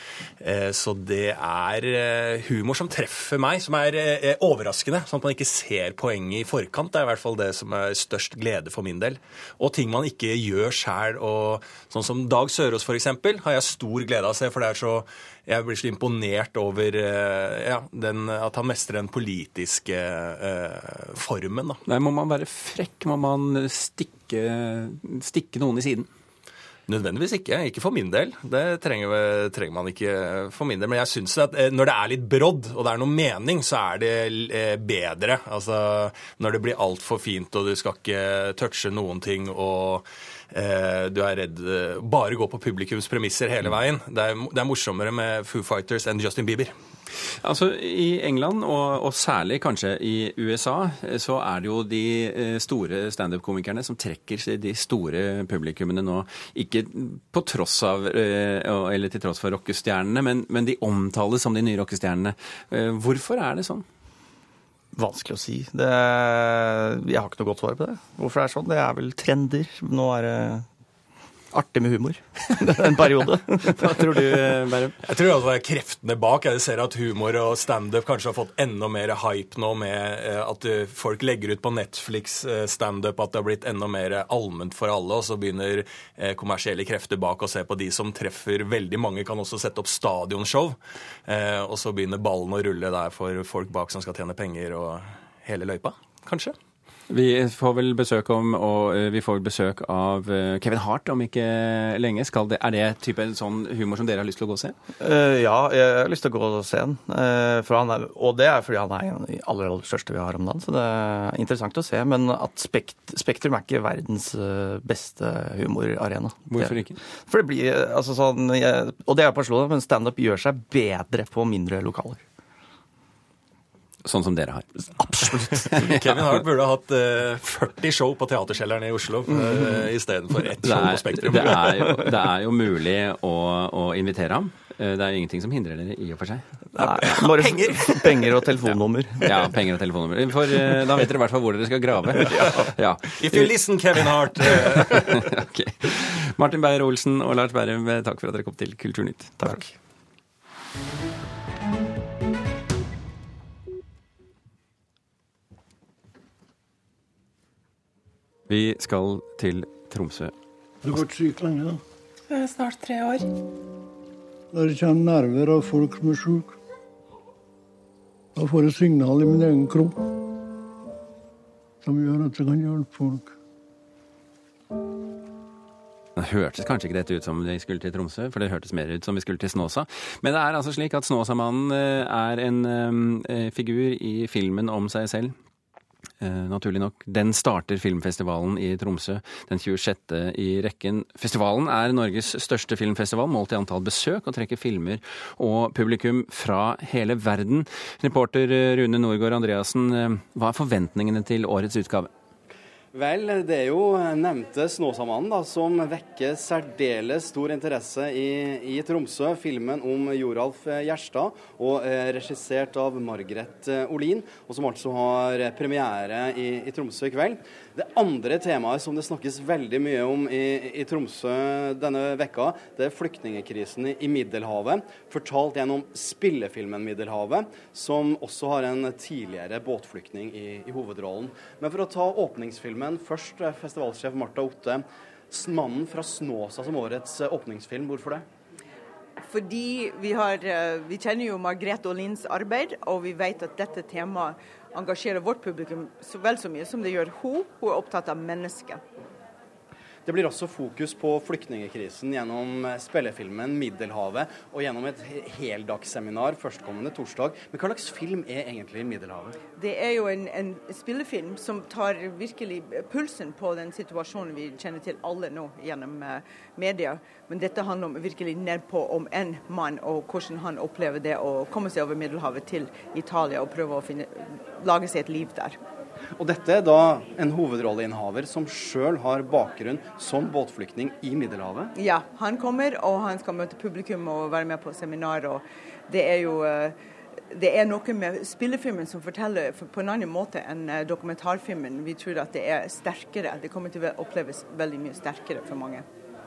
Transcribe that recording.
Så det er humor som treffer meg, som er overraskende. Sånn at man ikke ser poenget i forkant. Det er i hvert fall det som er størst glede for min del. Og ting man ikke gjør sjæl. Sånn som Dag Sørås, eksempel, har jeg stor glede av å se. For det er så jeg blir så imponert over eh, ja, den, at han mestrer den politiske eh, formen. Da. Nei, må man være frekk? Må man stikke, stikke noen i siden? Nødvendigvis ikke. Ikke for min del. Det trenger, trenger man ikke for min del. Men jeg syns at eh, når det er litt brodd, og det er noe mening, så er det bedre. Altså når det blir altfor fint, og du skal ikke touche noen ting, og du er redd eh, Bare gå på publikums premisser hele veien. Det er, det er morsommere med Foo Fighters enn Justin Bieber. Altså, I England, og, og særlig kanskje i USA, eh, så er det jo de eh, store standup-komikerne som trekker de store publikummene nå. Ikke på tross av, eh, eller til tross for rockestjernene, men, men de omtales som de nye rockestjernene. Eh, Hvorfor er det sånn? Vanskelig å si. Det, jeg har ikke noe godt svar på det. Hvorfor det er sånn? Det er vel trender. Nå er det artig med humor en periode. Hva tror du, Bærum? Jeg tror altså det er kreftene bak. Jeg ser at humor og standup kanskje har fått enda mer hype nå med eh, at eh, folk legger ut på Netflix eh, standup, at det har blitt enda mer allment for alle, og så begynner kommersielle krefter bak å se på de som treffer veldig mange, kan også sette opp stadionshow, eh, og så begynner ballen å rulle der for folk bak som skal tjene penger og hele løypa, kanskje. Vi får vel besøk om, og eh, vi får besøk av eh, Kevin Hart om ikke lenge. Skal det, er det type sånn humor som dere har lyst til å gå og se? Uh, ja, jeg har lyst til å gå og se den. Uh, for han er, og det er fordi han er en av de aller, aller største vi har om dagen. Så det er interessant å se. Men at spekt, Spektrum er ikke verdens beste humorarena. Hvorfor ikke? For det blir altså sånn jeg, Og det er på Oslo, men standup gjør seg bedre på mindre lokaler. Sånn som dere har. Absolutt. Kevin Hart burde ha hatt uh, 40 show på Teaterkjelleren i Oslo uh, istedenfor ett show på Spektrum. det, er jo, det er jo mulig å, å invitere ham. Eh, Det er jo ingenting som hindrer dere i og for seg. Bare penger. penger og telefonnummer. Ja, penger og telefonnummer. For uh, da vet dere i hvert fall hvor dere skal grave. Ja. If you listen, Kevin Hart. Ok. Martin Beyer-Olsen og Lars Berrum, eh, takk for at dere kom til Kulturnytt. Takk. Vi skal til Tromsø. Du har vært syk lenge, da. Jeg snart tre år. Der kommer nerver av folk som er syke, da får jeg signal i min egen kropp som gjør at jeg kan hjelpe folk. Det hørtes kanskje ikke dette ut som vi skulle til Tromsø, for det hørtes mer ut som vi skulle til Snåsa. Men det er altså slik at Snåsamannen eh, er en eh, figur i filmen om seg selv. Eh, naturlig nok. Den starter filmfestivalen i Tromsø den 26. i rekken. Festivalen er Norges største filmfestival, målt i antall besøk, og trekker filmer og publikum fra hele verden. Reporter eh, Rune Norgård Andreassen, eh, hva er forventningene til årets utgave? Vel, det er jo nevnte Snåsamannen da, som vekker særdeles stor interesse i, i, Tromsø. Filmen om Joralf Gjerstad, og eh, regissert av Margaret eh, Olin, og som altså har premiere i, i Tromsø i kveld. Det andre temaet som det snakkes veldig mye om i, i Tromsø denne vekka, det er flyktningekrisen i Middelhavet, fortalt gjennom spillefilmen 'Middelhavet', som også har en tidligere båtflyktning i, i hovedrollen. Men for å ta åpningsfilmen først, eh, festivalsjef Marta Otte. 'Mannen fra Snåsa' som årets eh, åpningsfilm, hvorfor det? Fordi vi, har, eh, vi kjenner jo Margrethe Olins arbeid, og vi vet at dette temaet engasjerer vårt publikum så vel så mye som det gjør hun. Hun er opptatt av mennesket. Det blir også fokus på flyktningekrisen gjennom spillefilmen 'Middelhavet' og gjennom et heldagsseminar førstkommende torsdag. Men hva slags film er egentlig 'Middelhavet'? Det er jo en, en, spillefilm som tar virkelig pulsen på den situasjonen vi kjenner til alle nå gjennom uh, media. Men dette handler om virkelig nedpå om en mann og hvordan han opplever det å komme seg over Middelhavet til Italia og prøve å finne, lage seg et liv der. Og dette er da en hovedrolleinnehaver som sjøl har bakgrunn som båtflyktning i Middelhavet? Ja, han kommer og han skal møte publikum og være med på seminar. og det er jo eh, det er noe med spillefilmen som forteller på en annen måte enn eh, dokumentarfilmen. Vi tror at det er sterkere. Det kommer til å oppleves veldig mye sterkere for mange.